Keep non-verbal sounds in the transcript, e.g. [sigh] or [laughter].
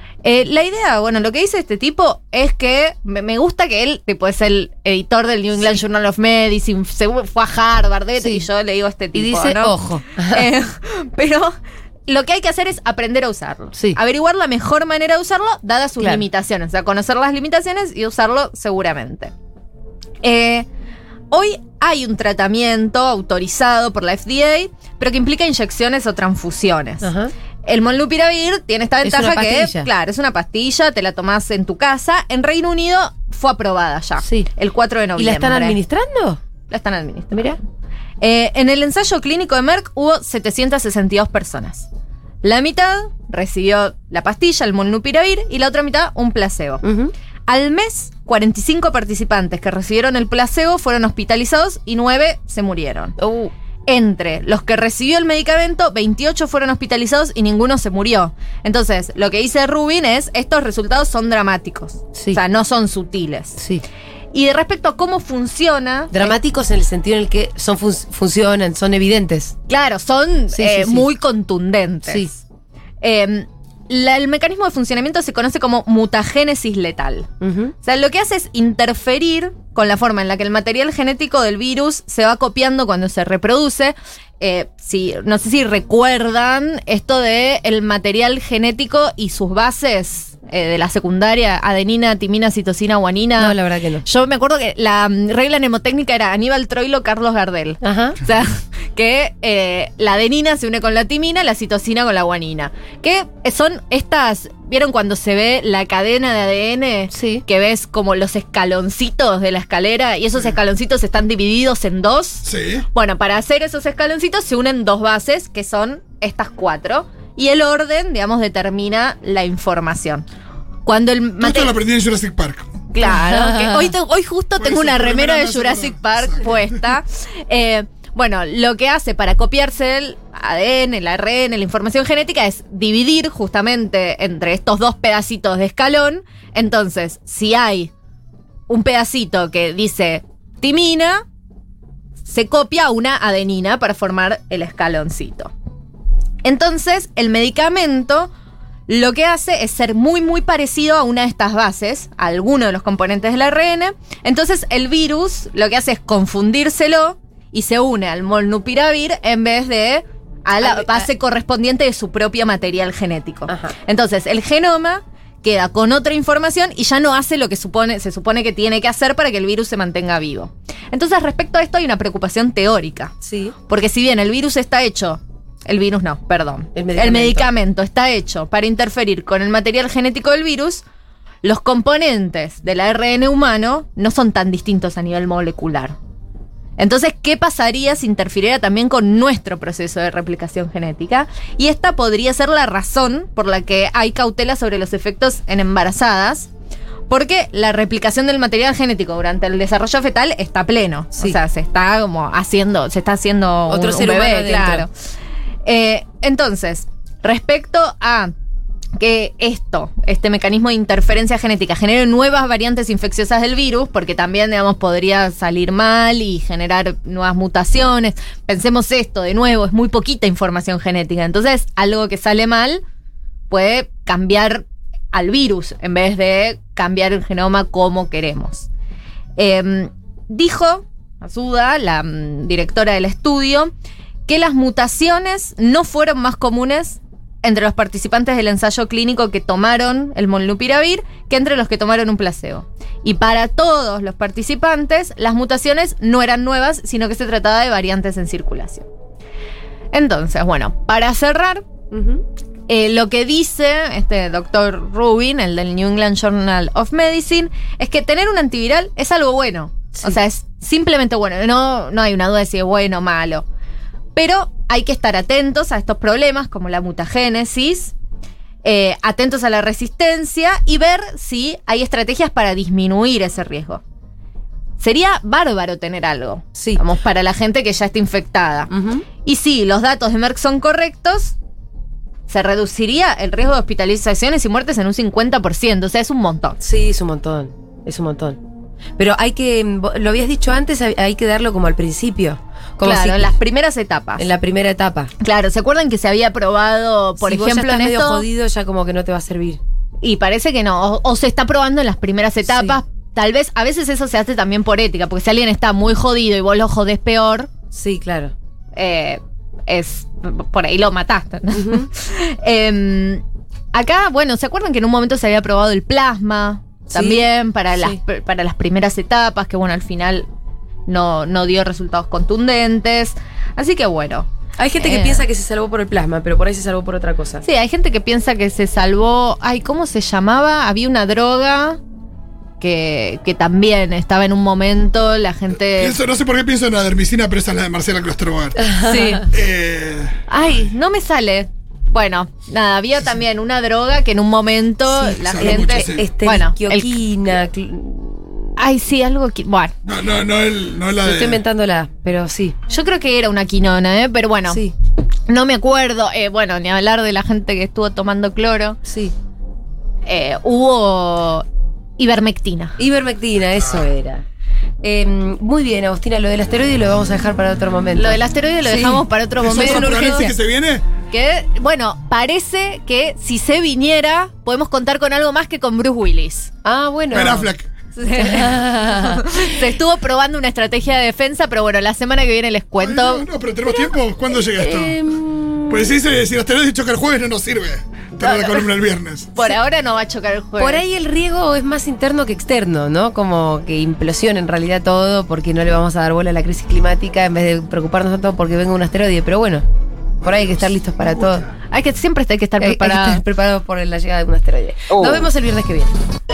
Eh, la idea, bueno, lo que dice este tipo es que me, me gusta que él, tipo, es el editor del New England Journal of Medicine, se fue a Harvard, Sí. y yo le digo a este tipo. Y dice, ¿no? ojo. [laughs] Eh, pero lo que hay que hacer es aprender a usarlo. Sí. Averiguar la mejor manera de usarlo, dadas sus Claro. limitaciones. O sea, conocer las limitaciones y usarlo seguramente. Eh, hoy hay un tratamiento autorizado por la FDA, pero que implica inyecciones o transfusiones. Ajá. El molnupiravir tiene esta Es ventaja que, claro, es una pastilla, te la tomás en tu casa. En Reino Unido fue aprobada ya, Sí. el 4 de ¿Y noviembre. la están administrando? La están administrando. Mira. Eh, en el ensayo clínico de Merck hubo 762 personas. La mitad recibió la pastilla, el molnupiravir, y la otra mitad un placebo. Al mes, 45 participantes que recibieron el placebo fueron hospitalizados y 9 se murieron. Uh, Entre los que recibió el medicamento, 28 fueron hospitalizados y ninguno se murió. Entonces, lo que dice Rubin es, estos resultados son dramáticos. Sí. O sea, no son sutiles. sí. Y de respecto a cómo funciona. Dramáticos en el sentido en el que son fun- funcionan, son evidentes. Claro, son Sí, eh, sí, sí. muy contundentes. Sí. Eh, la- el mecanismo de funcionamiento se conoce como mutagénesis letal. O sea, lo que hace es interferir con la forma en la que el material genético del virus se va copiando cuando se reproduce. Eh, si, no sé si recuerdan esto de el material genético y sus bases eh, de la secundaria, adenina, timina, citosina, guanina. No, la verdad que no. Yo me acuerdo que la mm, regla mnemotécnica era Aníbal Troilo, Carlos Gardel. Ajá. O sea, [laughs] que eh, la adenina se une con la timina, la citosina con la guanina. Que son estas. ¿Vieron cuando se ve la cadena de ADN? Sí. Que ves como los escaloncitos de la escalera y esos escaloncitos están divididos en dos. Sí. Bueno, para hacer esos escaloncitos se unen dos bases, que son estas cuatro. Y el orden, digamos, determina la información. Cuando el esto lo aprendí en Jurassic Park. Claro, [laughs] que hoy, te- hoy justo Por tengo una remera de Jurassic. Park Exacto. puesta. [laughs] Eh, bueno, lo que hace para copiarse el ADN, el ARN, la información genética es dividir justamente entre estos dos pedacitos de escalón. Entonces, si hay un pedacito que dice timina, se copia una adenina para formar el escaloncito. Entonces, el medicamento lo que hace es ser muy, muy parecido a una de estas bases, a alguno de los componentes del ARN. Entonces, el virus lo que hace es confundírselo y se une al molnupiravir en vez de a la base correspondiente de su propio material genético. Ajá. Entonces, el genoma queda con otra información y ya no hace lo que supone, se supone que tiene que hacer para que el virus se mantenga vivo. Entonces, respecto a esto hay una preocupación teórica. Sí. Porque si bien el virus está hecho, el virus no, perdón, El el medicamento. está hecho para interferir con el material genético del virus, los componentes del ARN humano no son tan distintos a nivel molecular. Entonces, ¿qué pasaría si interfiriera también con nuestro proceso de replicación genética? Y esta podría ser la razón por la que hay cautela sobre los efectos en embarazadas, porque la replicación del material genético durante el desarrollo fetal está pleno. Sí. O sea, se está como haciendo, se está haciendo Otro un, bebé, adentro. Eh, entonces, respecto a que esto, este mecanismo de interferencia genética, genere nuevas variantes infecciosas del virus, porque también, digamos, podría salir mal y generar nuevas mutaciones. Pensemos esto, de nuevo, es muy poquita información genética. Entonces, algo que sale mal puede cambiar al virus en vez de cambiar el genoma como queremos. Eh, dijo, Azuda, la mm, directora del estudio, que las mutaciones no fueron más comunes entre los participantes del ensayo clínico que tomaron el molnupiravir que entre los que tomaron un placebo. Y para todos los participantes, las mutaciones no eran nuevas, sino que se trataba de variantes en circulación. Entonces, bueno, para cerrar, eh, lo que dice este doctor Rubin, el del New England Journal of Medicine, es que tener un antiviral es algo bueno. Sí. O sea, es simplemente bueno. No, no hay una duda de si es bueno o malo. Pero hay que estar atentos a estos problemas como la mutagénesis, eh, atentos a la resistencia y ver si hay estrategias para disminuir ese riesgo. Sería bárbaro tener algo. Sí. Vamos, para la gente que ya está infectada. Y si los datos de Merck son correctos, se reduciría el riesgo de hospitalizaciones y muertes en un 50%. O sea, es un montón. Sí, es un montón. Es un montón. Pero hay que, vos- lo habías dicho antes, hay que darlo como al principio. Como claro, si- en las primeras etapas. en la primera etapa. Claro, ¿se acuerdan que se había probado, por si vos ya ejemplo, estás en medio esto? jodido, ya como que no te va a servir. Y parece que no. O, o se está probando en las primeras etapas. Tal vez, a veces eso se hace también por ética, porque si alguien está muy jodido y vos lo jodés peor, Sí, claro. eh, es por ahí lo mataste. ¿no? [laughs] Em, acá, bueno, ¿se acuerdan que en un momento se había probado el plasma? Sí, También para, las, para las primeras etapas, que bueno, al final no, no dio resultados contundentes. Así que bueno. Hay gente que Eh. piensa que se salvó por el plasma, pero por ahí se salvó por otra cosa. Sí, hay gente que piensa que se salvó. Ay, ¿cómo se llamaba? Había una droga que, que también estaba en un momento, la gente. Pienso, no sé por qué pienso en la dermicina, pero esa es la de Marcela Klosterboer. [laughs] Sí. Eh, Ay, no me sale. Bueno, nada, había también una droga que en un momento Sí, la gente. mucho, sí. Este, Bueno, el- quioquina, cl- Ay, sí, algo que. Bueno, no, no, no, el, no la Yo de. estoy inventándola, pero sí. yo creo que era una quinona, ¿eh? Pero bueno, Sí, no me acuerdo. Eh, bueno, ni hablar de la gente que estuvo tomando cloro. sí. Eh, hubo Ivermectina. Ivermectina, eso era. Eh, muy bien, Agustina, lo del asteroide lo vamos a dejar para otro momento. Lo del asteroide lo Sí. dejamos para otro ¿Eso es momento. un apocalipsis que se viene? Que, bueno, parece que si se viniera, podemos contar con algo más que con Bruce Willis. Ah, bueno. Ben Affleck. [laughs] se estuvo probando una estrategia de defensa, pero bueno, la semana que viene les Ay, cuento. no, no, pero tenemos tiempo. ¿Cuándo llega esto? Em, Pues si dice, si los asteroides choca el jueves no nos sirve. Tener la columna el viernes. Por ahora no va a chocar el jueves. Por ahí el riesgo es más interno que externo, ¿no? Como que implosione en realidad todo porque no le vamos a dar bola a la crisis climática en vez de preocuparnos tanto porque venga un asteroide. Pero bueno, por ahí hay que estar listos para todo. Hay que siempre hay que estar Hay, hay que preparado. estar preparados por la llegada de un asteroide. Nos vemos el viernes que viene.